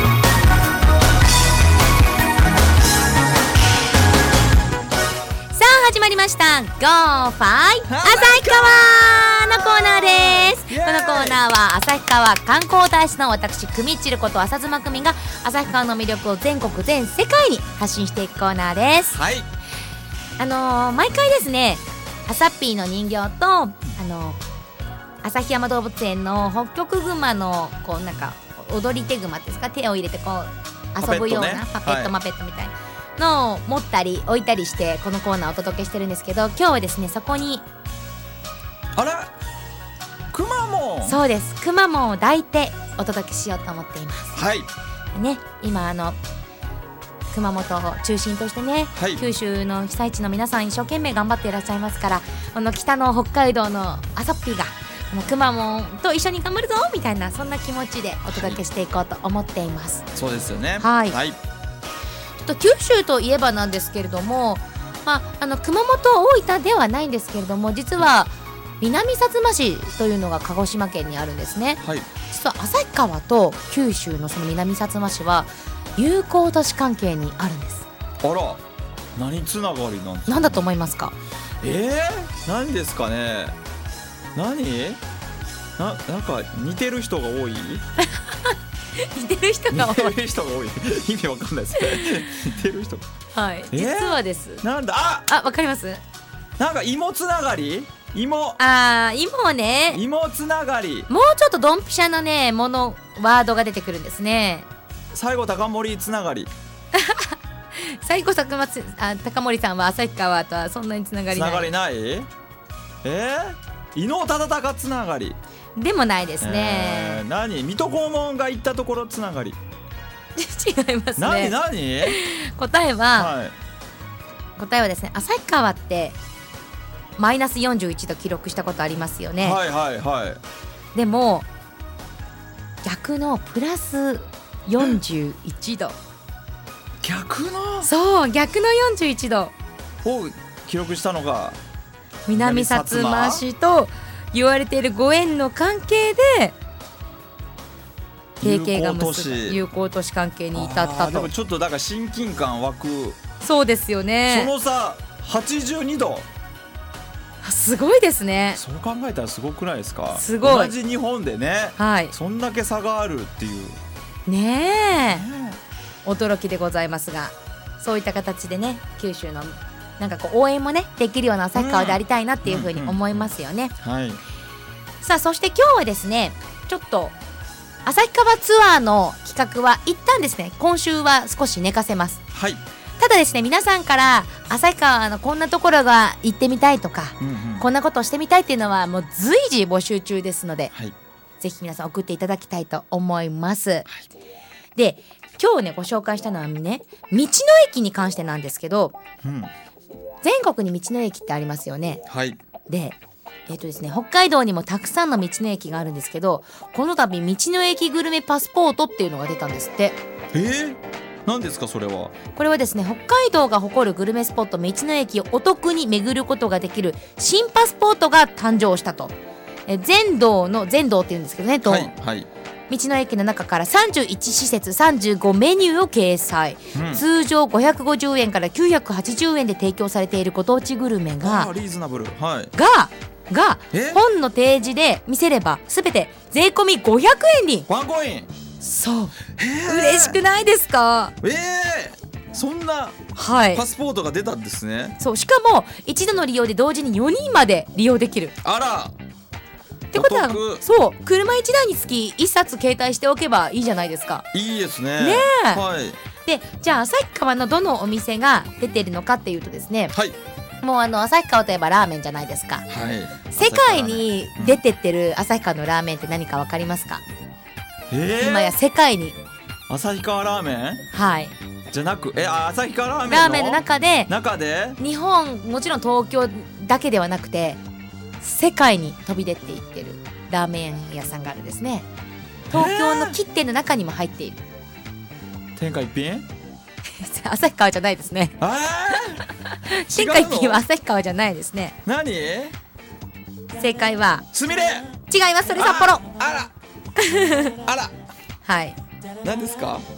りました「GO! ファイ!」旭川のコーナーですイエこーのイコーナーは旭川観光大使の私くみっちること浅妻久美が旭川の魅力を全国全世界に発信していくコーナーですはいあのー毎回ですねアサッピーの人形とあのー旭山動物園のホッキョクグマのこうなんか踊り手グマですか手を入れてこう遊ぶようなパパペペットットねマペットみたいなのを持ったり置いたりしてこのコーナーをお届けしてるんですけど今日はですねそこにあらくまモンそうですくまモンを抱いてお届けしようと思っていますはいね今あの熊本を中心としてね、はい九州の被災地の皆さん一生懸命頑張っていらっしゃいますからこの北の北海道のアサッピーがこのくまモンと一緒に頑張るぞみたいなそんな気持ちでお届けしていこうと思っています、そうですよねはいはいちょっと九州といえばなんですけれども、まあ、あの熊本大分ではないんですけれども実は南薩摩市というのが鹿児島県にあるんですねはい実は旭川と九州のその南薩摩市は友好都市関係にあるんですあら何つながりなんですかなんだと思います かえー、何ですかね何ななんか似てる人 が多い似てる人似てる人が多い 意味わかんないですね 似てる人がはいえ実はですなんだああわかりますなんか芋つながり芋あー今ね芋つながりもうちょっとドンピシャなねものワードが出てくるんですね最後高森つながり最後佐久間つあ高森さんは旭川とはそんなにつながつりなないがりないえー、伊能忠敬つながりでもないですえねー、何水戸黄門が行ったところつながり 違います何ね何、答えははい答えはですね旭川ってマイナス41度記録したことありますよね、はいはいはいでも逆のプラス41度 逆のそう逆の41度を記録したのが南薩南薩摩摩市と言われているご縁の関係で提携が結ぶ友好都市友好都市関係に至っあたーでともちょっとだから親近感湧く、そうですよそねのさ82度すごいですねそう考えたらすごくないですかすごい同じ日本でねはいそんだけ差があるっていう、ねえ驚きでございますがそういった形でね九州のなんかこう応援もねできるようなサッカーでありたいなっていうふうに思いますよね、はいさあそして今日はですねちょっと旭川ツアーの企画は一旦ですね今週は少し寝かせますはい、ただですね皆さんから旭川のこんなところが行ってみたいとかうんうんこんなことをしてみたいっていうのはもう随時募集中ですのではいぜひ皆さん送っていただきたいと思います。で今日ねご紹介したのはね道の駅に関してなんですけどうん全国に道の駅ってありますよね。はいでえっ、とですね北海道にもたくさんの道の駅があるんですけどこの度道の駅グルメパスポートっていうのが出たんですってえー、何ですかそれはこれはですね北海道が誇るグルメスポット道の駅をお得に巡ることができる新パスポートが誕生したと。え全道の全道っていうんですけどね、道はいはい、道の駅の中から31施設35メニューを掲載、うん通常550円から980円で提供されているご当地グルメあがーリーズナブルはいががえ本の提示で見せればすべて税込み500円にワンコインそう嬉しくないですかえー、そんなはいパスポートが出たんですねそうしかも一度の利用で同時に4人まで利用できるっあらてことはお得そう車1台につき1冊携帯しておけばいいじゃないですかいいですねねえはいでじゃあ旭川のどのお店が出てるのかっていうとですねはいもうあの旭川といえばラーメンじゃないですかはい世界に出て、てってる旭川のラーメンって何かわかりますか、うんえー、今や世界に旭川ラーメンはいじゃなくえあ旭川ラーメンのラーメンの中で中で日本もちろん東京だけではなくて世界に飛び出ていってるラーメン屋さんがあるんですね東京の切手の中にも入っている 天下一品旭川じゃないです ねえー、天違うの下一品は旭川じゃないですね何正解はすみれ違いますそれ札幌あらあらはい何ですか